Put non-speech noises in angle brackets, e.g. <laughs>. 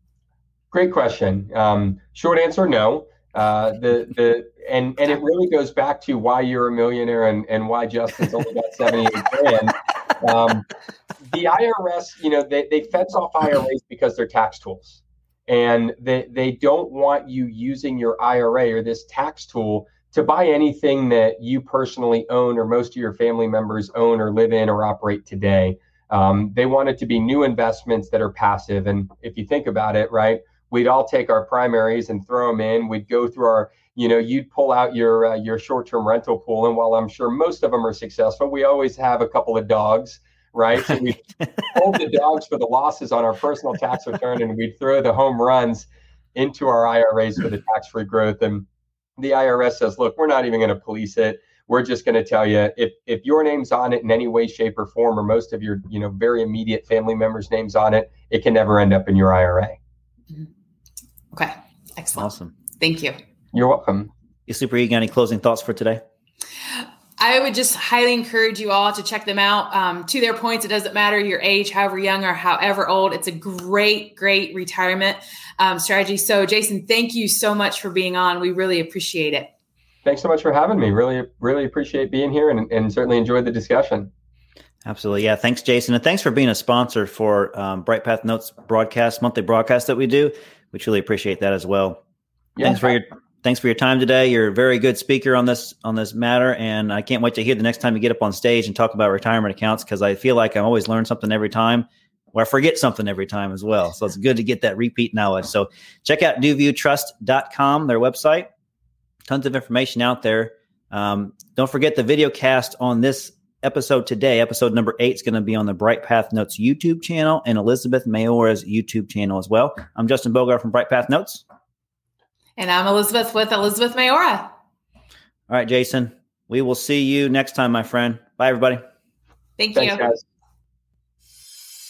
Great question. Um, short answer, no. Uh, the the and and it really goes back to why you're a millionaire and and why Justin's only got seventy eight grand. Um, the IRS, you know, they they fence off IRAs because they're tax tools, and they they don't want you using your IRA or this tax tool to buy anything that you personally own or most of your family members own or live in or operate today. Um, they want it to be new investments that are passive. And if you think about it, right, we'd all take our primaries and throw them in. We'd go through our, you know, you'd pull out your uh, your short-term rental pool, and while I'm sure most of them are successful, we always have a couple of dogs, right? So we <laughs> hold the dogs for the losses on our personal tax return, and we'd throw the home runs into our IRAs for the tax-free growth. And the IRS says, look, we're not even going to police it. We're just going to tell you if if your name's on it in any way, shape, or form, or most of your, you know, very immediate family members' names on it, it can never end up in your IRA. Okay. Excellent. Awesome. Thank you. You're welcome. You super. You got any closing thoughts for today? I would just highly encourage you all to check them out. Um, to their points, it doesn't matter your age, however young or however old. It's a great, great retirement um, strategy. So, Jason, thank you so much for being on. We really appreciate it. Thanks so much for having me. Really, really appreciate being here and, and certainly enjoyed the discussion. Absolutely. Yeah. Thanks, Jason. And thanks for being a sponsor for um, Bright Path Notes broadcast, monthly broadcast that we do we truly appreciate that as well. Yeah. Thanks for your thanks for your time today. You're a very good speaker on this on this matter, and I can't wait to hear the next time you get up on stage and talk about retirement accounts because I feel like I always learn something every time. Or I forget something every time as well. So it's good to get that repeat knowledge. So check out nuviewtrust.com, their website. Tons of information out there. Um, don't forget the video cast on this episode today, episode number eight, is going to be on the Bright Path Notes YouTube channel and Elizabeth Mayora's YouTube channel as well. I'm Justin Bogart from Bright Path Notes. And I'm Elizabeth with Elizabeth Mayora. All right, Jason. We will see you next time, my friend. Bye, everybody. Thank Thanks, you. Guys.